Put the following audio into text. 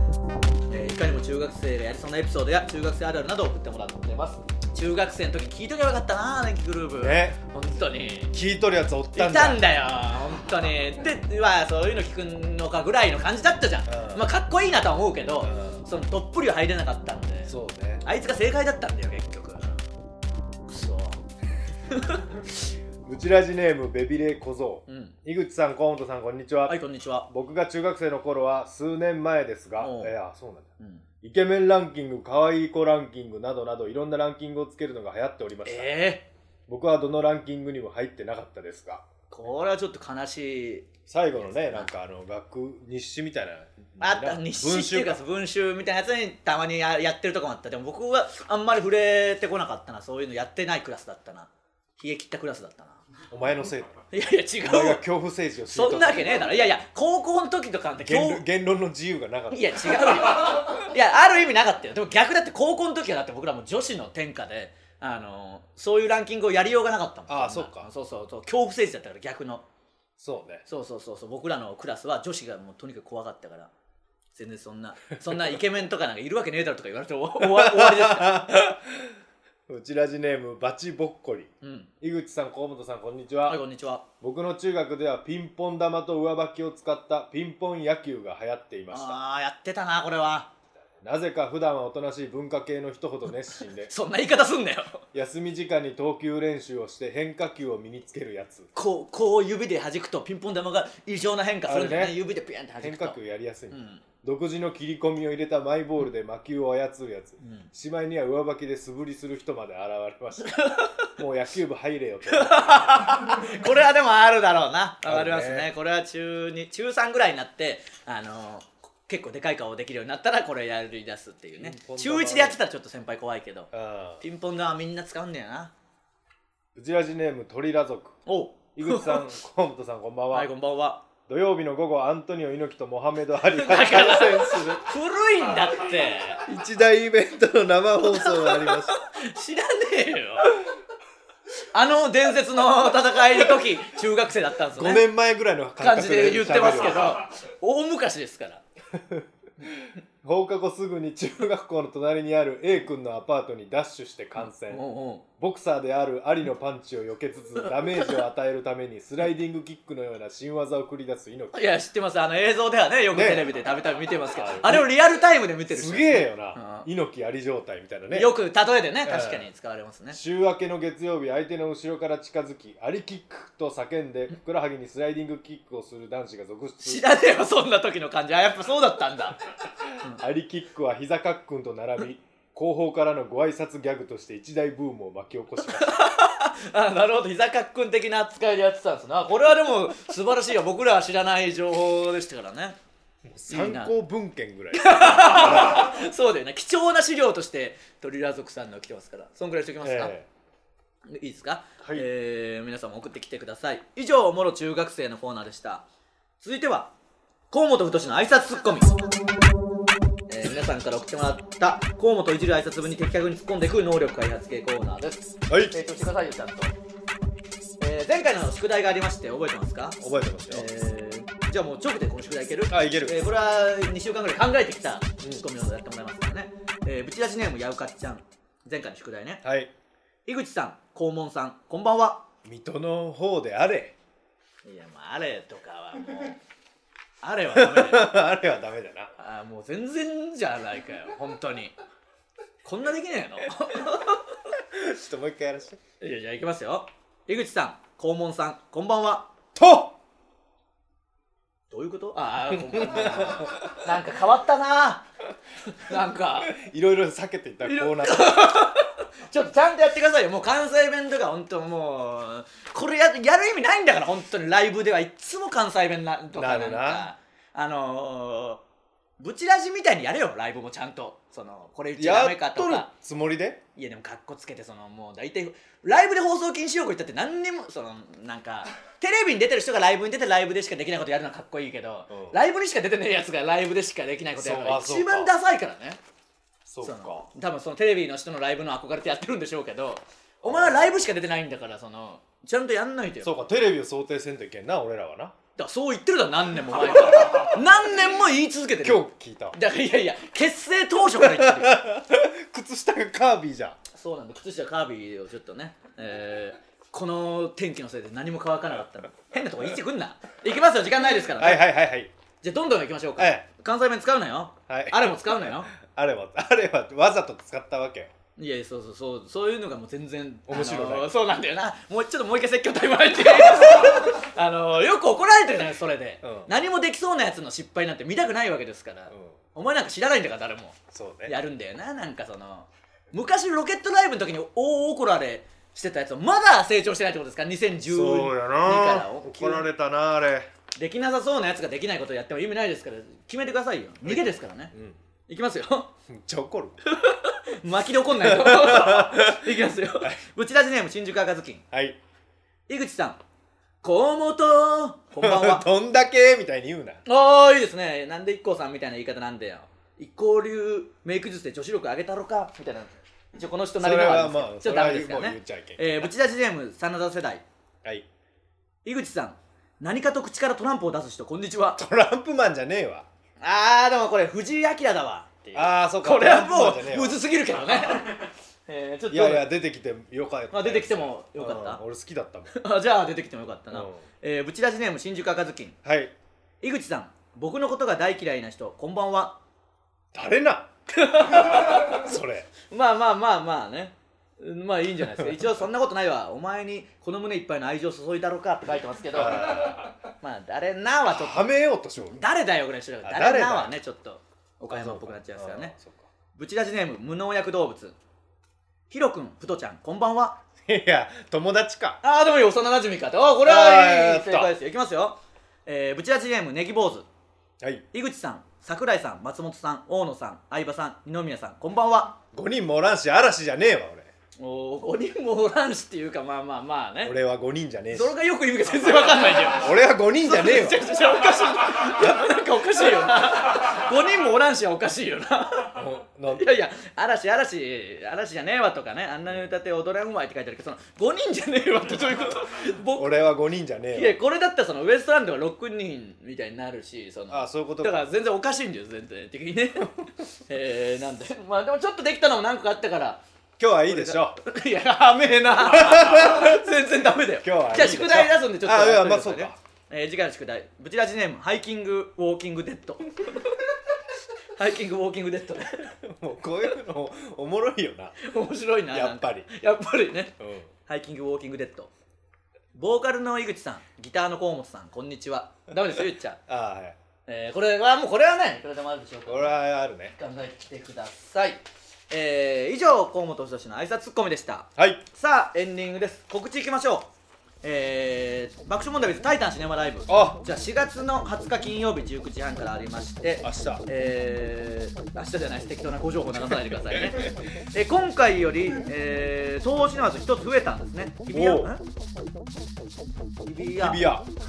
えーいかにも中学生がやりそうなエピソードや中学生あるあるなどを送ってもらってます中学生の時聞いとけばよかったな電気グルーブ、ね本当に聞いとるやつおっいたんだたんだよ本当にでまあそういうの聞くのかぐらいの感じだったじゃん、うんまあかっこいいなとは思うけど、うんそのどっぷりは入れなかったんでそうねあいつが正解だったんだよ結局くそうちラジネームベビレ小僧うん井口さん河本さんこんにちは、はいこんにちは、僕が中学生の頃は数年前ですがおうえーあそうなんだうんイケメンランキング可愛い子ランキングなどなどいろんなランキングをつけるのが流行っておりました、ええ僕はどのランキングにも入ってなかったですがこれはちょっと悲しい最後のねなんかあの学日誌みたいなあった日誌っていうか文集みたいなやつにたまにややってるとこもあったでも僕はあんまり触れてこなかったなそういうのやってないクラスだったな冷え切ったクラスだったなお 前のせいだいやいや違うお前がわ恐怖政治を知そんなわけねえだろいやいや高校の時とかなんて言教論言論の自由がなかったいや違うよいやある意味なかったよでも逆だって高校の時はだって僕らも女子の天下であのそういうランキングをやりようがなかったもんああんなそうかそうそうそう恐怖政治だったから逆のそうねそうそうそうそう僕らのクラスは女子がもうとにかく怖かったから全然そんなそんなイケメンとかなんかいるわけねえだろとか言われて終わ終わ終わりですから、うちラジネームバチボッコリうん、井口さん河本さんこんにちは、はいこんにちは僕の中学ではピンポン玉と上履きを使ったピンポン野球が流行っていましたああやってたなこれはなぜか普段はおとなしい文化系の人ほど熱 心でそんな言い方すんなよ休み時間に投球練習をして変化球を身につけるやつこうこう指で弾くとピンポン玉が異常な変化するんだよあねれね指でピュンって弾くと変化球やりやすい、うん独自の切り込みを入れたマイボールで魔球を操るやつ、うんしまいには上履きで素振りする人まで現れました もう野球部入れよとこれはでもあるだろうなあるねわかりますねこれは中二中3ぐらいになってあのー結構でかい顔できるようになったらこれやりだすっていうねピンポン中玉1でやってたらちょっと先輩怖いけどああピンポン玉みんな使うんだよなうちらじネーム鳥ラ族おう井口さん河本さんこんばんは、はいこんばんは土曜日の午後アントニオ猪木とモハメド・アリ が対戦する古いんだって一大イベントの生放送がありまし た知らねえよあの伝説の戦いの時中学生だったんですよ5ね年前ぐらいの感感覚じで言ってますけど喋るわ大昔ですから放課後すぐに中学校の隣にある A 君のアパートにダッシュして観戦、おうボクサーであるアリのパンチを避けつつダメージを与えるためにスライディングキックのような新技を繰り出す猪おういや知ってますあの映像ではねよくねテレビでたびたび見てますけど、あるあれをリアルタイ ムで見て木る人すですねげえよなう猪木あり状態みたいなねよく例えでねうん確かに使われますね、週明けの月曜日相手の後ろから近づきアリキックと叫んでふくらはぎにスライディングキックをする男子が続知出らねえよそんな時の感じあやっぱそうだったんだアリキックは膝カックンと並び後方からのご挨拶ギャグとして一大ブームを巻き起こ しましたあなるほど膝かっくん的な扱いでやってたんですなこれはでも素晴らしいよ僕らは知らない情報でしたからねいい参な考文献ぐらいそうだよね貴重な資料として鳥ラ族さんの来てますからそんぐらいしておきますか、えいいですか、はいえー皆さんも送ってきてください以上もろ中学生のコーナーでした続いては河本太の挨拶ツッコミ、えー皆さんから送ってもらった河本いじる挨拶文に的確に突っ込んでいく能力開発系コーナーですえはい提供してくださいよちゃんと、えー前回の宿題がありまして覚えてますか覚えてますよ、えーじゃあもう直でこの宿題いけるあいけるえーこれは2週間ぐらい考えてきたツッコミをやってもらいますからね、えーぶち出しネームやうかっちゃん前回の宿題ねはい井口さん肛門さんこんばんは水戸の方であれ いやもうあれとかはもうあれはダメだよあれはダメだな あーもう全然じゃないかよ本当にこ んなできないのちょっともう一回やらしていやじゃあいきますよ井口さん肛門さんこんばんはとどういうことああこんばんはなんか変わったな なんかいろいろ避けていたコいろーナーちょっとちゃんとやってくださいよもう関西弁とか本当もうこれややる意味ないんだから本当にライブではいつも関西弁なとかななんるかなあのー、ブチラジみたいにやれよライブもちゃんとそのこれ言っちゃダメ やかっととるかつもりでいやでもかっこつけてそのもう大体ライブで放送禁止用語言ったって何にもそのなんかテレビに出てる人がライブに出てライブでしかできないことやるのはかっこいいけど、うんライブにしか出てないやつがライブでしかできないことやるのがそうあそう一か番ダサいからねそうそかの多分そのテレビの人のライブの憧れてやってるんでしょうけどお前はライブしか出てないんだからそのちゃんとやんないとよそうかテレビを想定せんといけんな俺らはなだからそう言ってるだろ何年も前から 何年も言い続けてる今日聞いたわだからいやいや結成当初から言ってるよ靴下がカービィじゃん そうなんだ靴下カービィをちょっとね、えーこの天気のせいで何も乾かなかったの変なとこ行ってくんな行きますよ時間ないですから、ねはいはいはいはいじゃあどんどん行きましょうか、はい関西弁使うなよ、はいあれも使うなよあれはあれはわざと使ったわけいやいやそうそうそうそういうのがもう全然面白いねあのーそうなんだよなもうちょっともう一回説教タイム 入ってあのーよく怒られてるじゃないそれで、うん何もできそうなやつの失敗なんて見たくないわけですから、うんお前なんか知らないんだから誰もそうねやるんだよななんかその昔ロケットライブの時に大怒られしてたやつをまだ成長してないってことですかそう2012やからなを怒られたなあれできなさそうなやつができないことをやっても意味ないですから決めてくださいよ逃げですからね、うんいきますよめっ ちゃ怒るわ巻きで怒ん ないといきますよ、ブチラジネーム新宿赤ずきんはい井口さん河本こんばんは どんだけみたいに言うなああいいですねなんで IKKO さんみたいな言い方なんだよ IKKO 流メイク術で女子力上げたろかみたいな一応この人なりのはあるんですけどちそょっとれダはまあメですからそれはもう言ねっちゃいけんえー、ブチラジネーム真田世代はい井口さん何かと口からトランプを出す人こんにちはトランプマンじゃねえわあーでもこれ藤井明だわっていうああそうかこれはトランプマンじゃねもえうわむずすぎるけどね えー、ちょっといやいや出てきてよかったあ出てきてもよかったうん俺好きだったもん あじゃあ出てきてもよかったな、うんえー、ブチラジネーム新宿赤ずきんはい井口さん僕のことが大嫌いな人こんばんは 誰なそれまあまあまあまあねうんまあいいんじゃないですか一応そんなことないわお前にこの胸いっぱいの愛情を注いだろかって書いてますけどまあ誰なはちょっとはめようとしよう誰だよぐらいにしろよあ誰誰だなよはねちょっと岡山っぽくなっちゃいますからねあそうかブチラジネーム無農薬動物ヒロ君ふとちゃんこんばんはいや友達かああでもいい幼馴染かってああこれはいあーやいった正解ですよいきますよ、えー、ブチラジネームネギ坊主はい井口さん桜井さん松本さん大野さん相葉さん二宮さんこんばんは5人もおらんし嵐じゃねえわおお5人もおらんしっていうかまあまあまあね俺俺は5人じゃねえしそれがよく意味が全然わかんないじゃん俺は5人じゃねえわちょちょちょおかしいなんかおかしいよな5人もおらんしはおかしいよなのいやいや嵐嵐嵐じゃねえわとかねあんなに歌って踊れんわいって書いてあるけどその5人じゃねえわってどういうこと僕俺は5人じゃねいえやこれだったらそのウエストランドは6人みたいになるしそのわあそういうことだからか全然おかしいんだよ全体的に ねえー、なんでまあでもちょっとできたのも何個かあったから今日はいいでしょいや、ダメえな。全然ダメだよ。今日はいいじゃあでしょ宿題出すんでちょっと。あいやまあそうかえー次回の宿題、ブチラジネーム、ハイキングウォーキングデッ ド。ハイキングウォーキングデッドね。もうこういうのおもろいよな面白いな。やっぱり。やっぱりね。うんハイキングウォーキングデッド。ボーカルの井口さん、ギターの河本さん、こんにちは。ダメですよ、言っちゃう。ああはいえーこれはもうこれはね、いくらでもあるでしょうから俺はあるね考えてください。えー以上、河本太の挨拶ツッコミでした。はいさあエンディングです告知いきましょうえー、爆笑問題別タイタンシネマライブあじゃあ4月の20日金曜日19時半からありまして明日えー、明日じゃないです適当なご情報流さないでくださいねえ今回より、えー、東宝シネマズ1つ増えたんですね日比谷おうん日比ビ谷ア